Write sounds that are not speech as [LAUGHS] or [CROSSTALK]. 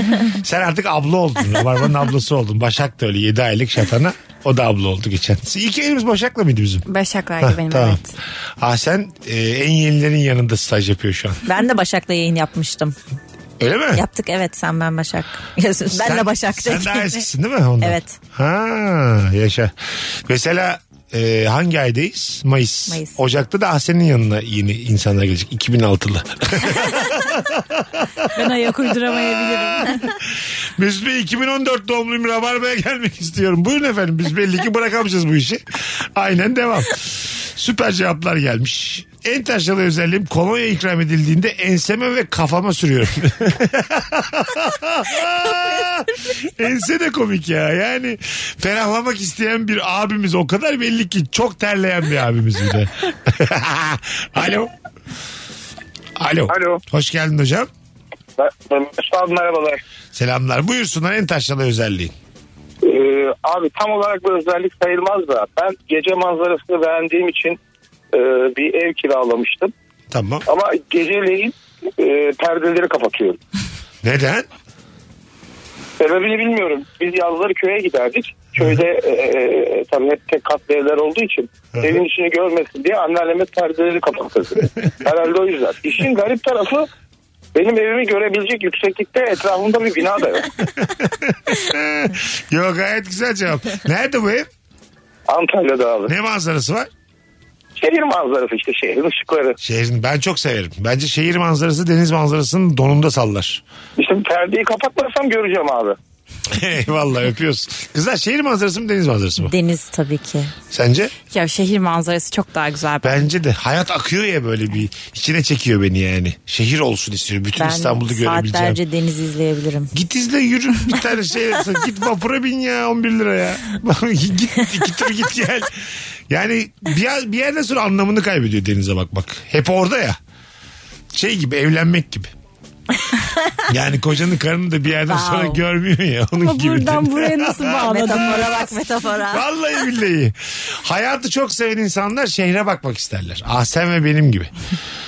Sen artık abla oldun. Rabarba'nın ablası oldun. Başak da öyle 7 aylık şatana. O da abla oldu geçen. İlk elimiz Başak'la mıydı bizim? Başaklar'da Hah, benim tamam. evet. Ah sen e, en yenilerin yanında staj yapıyor şu an. Ben de Başak'la yayın yapmıştım. Öyle mi? Yaptık evet sen ben Başak. [LAUGHS] ben de Sen- Başak. Sen daha eskisin değil mi ondan? Evet. Ha yaşa. Mesela e, hangi aydayız? Mayıs. Mayıs. Ocak'ta da Ahsen'in yanına yeni insanlar gelecek. 2006'lı. Ben ayak uyduramayabilirim. Mesut Bey 2014 doğumluyum Rabarba'ya gelmek istiyorum. Buyurun efendim biz belli ki bırakamayacağız bu işi. Aynen devam. Süper cevaplar gelmiş. En taşralı özelliğim kolonya ikram edildiğinde enseme ve kafama sürüyorum. [LAUGHS] Ense de komik ya. Yani ferahlamak isteyen bir abimiz o kadar belli ki çok terleyen bir abimiz bir de. [LAUGHS] Alo. Alo. Alo. Hoş geldin hocam. Üstad merhabalar. Selamlar. Buyursunlar en taşralı özelliğin. Ee, abi tam olarak bir özellik sayılmaz da ben gece manzarasını beğendiğim için e, bir ev kiralamıştım. Tamam. Ama geceleyin e, perdeleri kapatıyorum. Neden? [LAUGHS] Sebebini bilmiyorum. Biz yazları köye giderdik. Köyde e, e, tabii hep tek katlı evler olduğu için hı. evin içini görmesin diye anneanneme perdeleri kapatırdı. Herhalde o yüzden. İşin garip tarafı benim evimi görebilecek yükseklikte etrafımda bir bina da yok. Yok gayet güzel cevap. Nerede bu ev? Antalya'da abi. Ne manzarası var? Şehir manzarası işte şehrin ışıkları. Şehrin ben çok severim. Bence şehir manzarası deniz manzarasının donunda sallar. [LAUGHS] İşte perdeyi kapatmasam göreceğim abi. Eyvallah öpüyoruz. Kızlar şehir manzarası mı deniz manzarası mı? Deniz tabii ki. Sence? ya şehir manzarası çok daha güzel. Bence de hayat akıyor ya böyle bir içine çekiyor beni yani. Şehir olsun istiyor. Bütün Ben İstanbul'u görebileceğim. saatlerce deniz izleyebilirim. Git izle yürü bir tane şey yapsın. Git vapura bin ya 11 lira ya. [LAUGHS] git iki tur git gel. Yani bir, yer- bir yerden sonra anlamını kaybediyor denize bakmak. Hep orada ya. Şey gibi evlenmek gibi. Yani kocanın karını da bir yerden Wow. sonra görmüyor ya onun Ama gibi. buradan buraya [LAUGHS] nasıl bağladın? Metafora bak metafora. Vallahi billahi. Hayatı çok seven insanlar şehre bakmak isterler. Ah sen ve benim gibi.